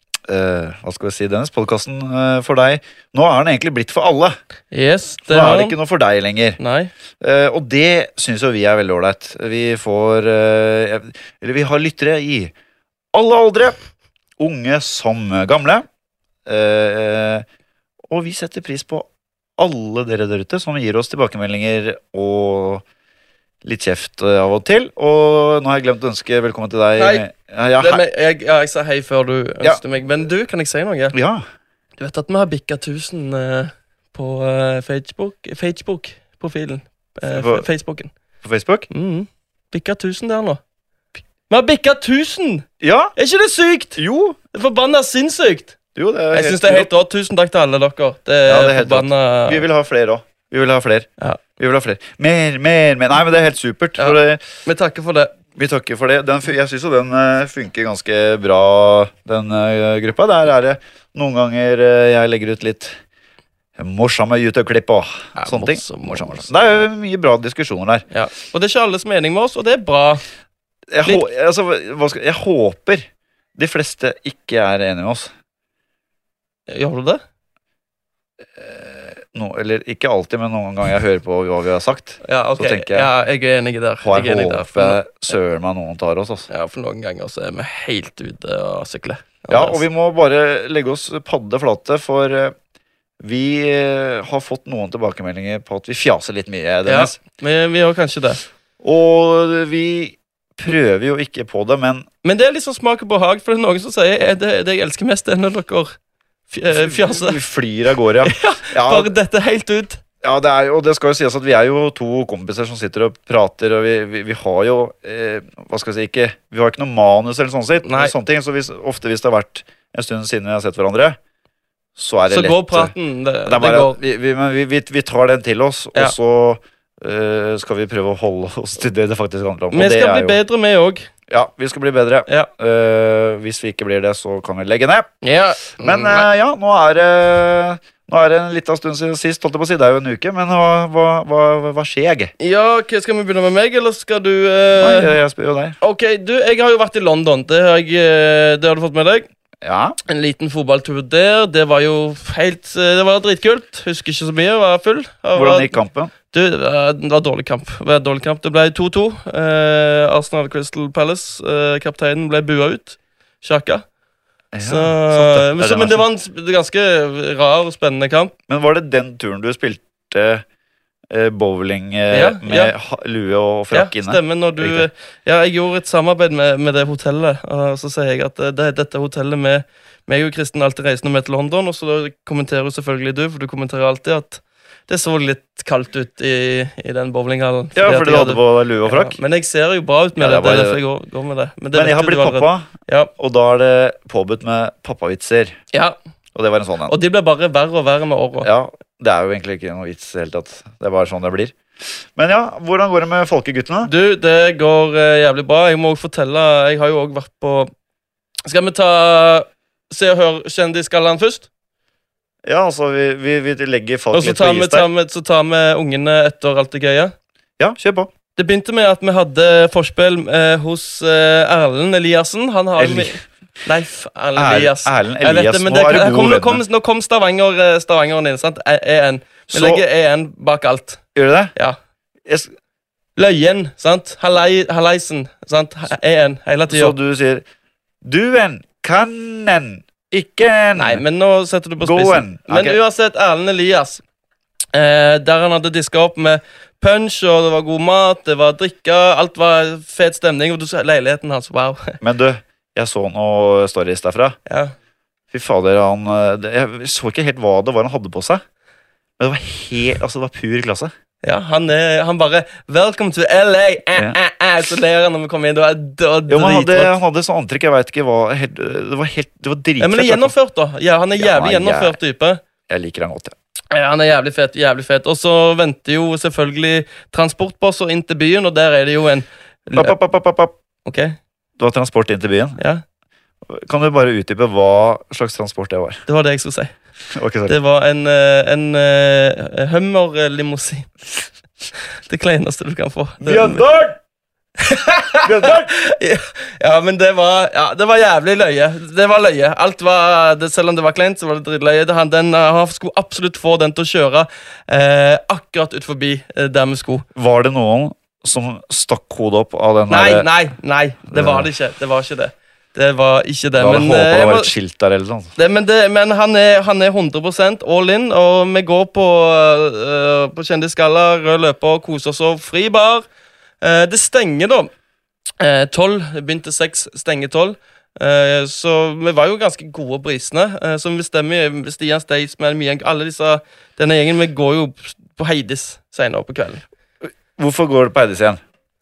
Eh, hva skal vi si, Dennis? Podkasten eh, for deg. Nå er den egentlig blitt for alle. Yes, Nå er det ikke noe for deg lenger. Nei. Eh, og det syns jo vi er veldig ålreit. Vi får eh, jeg- Eller vi har lyttere i alle aldre. Unge som gamle. Eh, og vi setter pris på alle dere der ute som gir oss tilbakemeldinger og litt kjeft eh, av og til. Og nå har jeg glemt å ønske velkommen til deg. Hei. Ja, ja, Det hei. med, jeg, ja, jeg sa hei før du Ja. ønsket meg. Men du, kan jeg si noe? ja. Du vet at vi har bikka 1000 eh, på eh, Facebook Facebook profilen. Eh, Hva? f- Facebooken. På Facebook? Mm. Bikka 1000 der nå. Vi har bikka 1000! Ja. Er ikke det sykt? Jo. Det er forbanna sinnssykt. jo det er Jeg syns det er helt rått. Tusen takk til alle dere. Det er, Ja, det er helt forbanna Vi vil ha flere òg. Vi vil ha flere. Ja. Vi vil ha flere. Mer, mer, mer. Nei, men det er helt supert. Ja. For det, Vi takker for det. vi takker for det. Den, fu- jeg syns jo den eh, funker ganske bra, den eh, gruppa. Der er det noen ganger eh, jeg legger ut litt morsomme YouTube-klipp og Ja, sånne ting. morsomme, Morsomme, morsomme. Det er jo mye bra diskusjoner der. Ja. Og det er ikke alles mening med oss, og det er bra. Jeg, Litt- hå, altså, hva skal, jeg håper de fleste ikke er enige med oss. Gjør du det? No, eller ikke alltid, men noen ganger jeg hører på hva vi har sagt. Ja, ok. tenker jeg- Ja, jeg er enig der. Og Jeg jeg er enig der. For- håper søren meg noen tar oss. Altså. Ja, for noen ganger så er vi helt ute og sykler. Ja, og vi må bare legge oss padde flate, for eh, vi eh, har fått noen tilbakemeldinger på at vi fjaser litt mye. Dennis. altså. vi, vi gjør kanskje det. Og vi prøver jo ikke på det, men Men det er liksom smak og behag, for det er noen som sier eh, det, det jeg elsker mest, er når dere fj- eh, fjaser. vi flyr av gårde. Ja. Ja, Bare dette helt ut. ja, det er, jo- og det skal jo sies at vi er jo to kompiser som sitter og prater, og vi, vi, vi har jo eh, Hva skal jeg si ikke, Vi har ikke noe manus eller sånn sitt, Nei. sånne ting, så hvis, ofte hvis det har vært en stund siden vi har sett hverandre, så er det Så lett eh, går praten. Det, Det er bare, det går. vi, vi, men vi, vi, vi tar den til oss, Ja. og så eh, skal vi prøve å holde oss til det det faktisk handler om. Vi og det skal er jo- bli bedre, vi òg. Ja, vi skal bli bedre. Ja. Eh, hvis vi ikke blir det, så kan vi legge ned. Ja. Men Mm, Nei. eh, ja, nå er det nå er det en liten stund siden sist. holdt jeg på å si, Det er jo en uke, men hva, hva, hva, hva skjer? jeg? Ja, ok, Skal vi begynne med meg, eller skal du Nei, eh, jeg spør jo deg. Ok, du, jeg har jo vært i London. Det har, jeg, eh, det har du fått med deg. Ja, En liten fotballtur der. Det var jo helt eh, Det var dritkult. Husker ikke så mye. jeg Var full. Jeg var- Hvordan gikk kampen? Du, det var- det var dårlig kamp. Det var dårlig kamp. Det ble 2-2. Eh, Arsenal Crystal Palace. Eh, kapteinen ble bua ut. Sjaka. Ja, Så, sant det. men, Er så, det men matchen? det var en sp- ganske rar og spennende kamp. Men var det den turen du spilte eh, bowling eh, Ja, med ja. ha- lue og Ja, frakk inne? stemmer. Når du, Riktig. ja, jeg gjorde et samarbeid med, med det hotellet. Og så sier jeg at eh, det, dette hotellet med meg og Kristin alltid reiser med til London, og så kommenterer jo selvfølgelig du, for du kommenterer alltid at det så litt kaldt ut i, i den bowlinghallen. Ja, at fordi jeg du hadde på lue og frakk? Ja, men jeg ser jo bra ut med Ja, det. det Det var- er derfor jeg går, går med det. det Men vet jeg har jo du blitt allerede. pappa, Ja. og da er det påbudt med pappavitser. Ja, Og det var en sånn en. Og de blir bare verre og verre med åra. Ja, Det er jo egentlig ikke noe vits i det hele tatt. Det er bare sånn det blir. Men ja, hvordan går det med folkeguttene? Du, det går eh, jævlig bra. Jeg må også fortelle Jeg har jo òg vært på Skal vi ta Se og Hør Kjendisgallaen først? Ja, altså, vi, vi, vi legger folk Og så litt på tar, vi, is der. tar vi, så tar vi ungene etter alt det gøye. Ja, kjør på. Det begynte med at vi hadde forspill eh, hos eh, Erlend Eliassen. Han har jo Eli- med- Nei, f- Erlend Erl- Elias. Erlend Jeg vet Elias, det, men nå det, er du nå, god kom, nå, kom, venn. nå kom Stavanger, eh, Stavangeren inn, sant? E- EN. Vi Så- legger EN bak alt. Gjør du det? Ja. Jeg, s- Løyen, sant? Hallei, halleisen, sant? EN, hele så tida. du sier Duen, kannen, ikke en, Nei, men nå setter du på spissen. gåen. Men Ok. uansett, Erlend Elias, eh, der han hadde diska opp med punch, og det var god mat, det var drikke, alt var fet stemning, og du så leiligheten hans, wow. Men du, jeg så noe stories derfra. Ja. Fy fader, han eh, det- Jeg så ikke helt hva det var han hadde på seg. Men det var helt, altså det var pur klasse. Ja, han, er, han bare 'Welcome to LA!' Eh, eh, eh, så ler han når vi kommer inn. Det var, det var Jo, men han hadde, dritrått. han hadde sånn antrekk, jeg vet ikke hva helt, Det var helt, det var Ja, dritfett. altså. men det er gjennomført, da. Ja, han er Ja, jævlig han er gjennomført type. Jeg liker han godt, jeg. Ja, han er jævlig fet. jævlig fet Og så venter jo selvfølgelig transportbosser inn til byen, og der er det jo en App, app, app, app, app, app. Ok, Det var transport inn til byen. ja, Kan du bare utdype hva slags transport det var? Det var det jeg skulle si. Ok, sorry. Det var en, eh, en eh, Hummer-limousin. Det kleineste du kan få. Det- Bjørndalen! Bjørnbjørn! Ja, men det var, ja, det var jævlig løye. Det var løye. Alt var, det, selv om det var kleint, så var det drittløye. Det- Han, den, eh, han skulle absolutt få den til å kjøre eh, akkurat ut forbi eh, der vi skulle. Var det noen som stakk hodet opp av den Nei, der- nei, nei. Det var det ikke. Det var ikke det. Det var ikke det. Da hadde jeg Men, håpet eh, det jeg var må- et skilt der eller noe. det, men, det, men han, er, han er 100 all in, og vi går på, uh, på kjendisgalla, rød løper, koser oss og fri bar. Eh, det stenger, da. Eh, Tolv. begynte seks, stenger tolv. Eh, så vi var jo ganske gode på prisene. Eh, som bestemmer Stian Staysman, Mie- alle disse Denne gjengen, vi går jo på Heidis senere på kvelden. Hvorfor går det på Heidis igjen?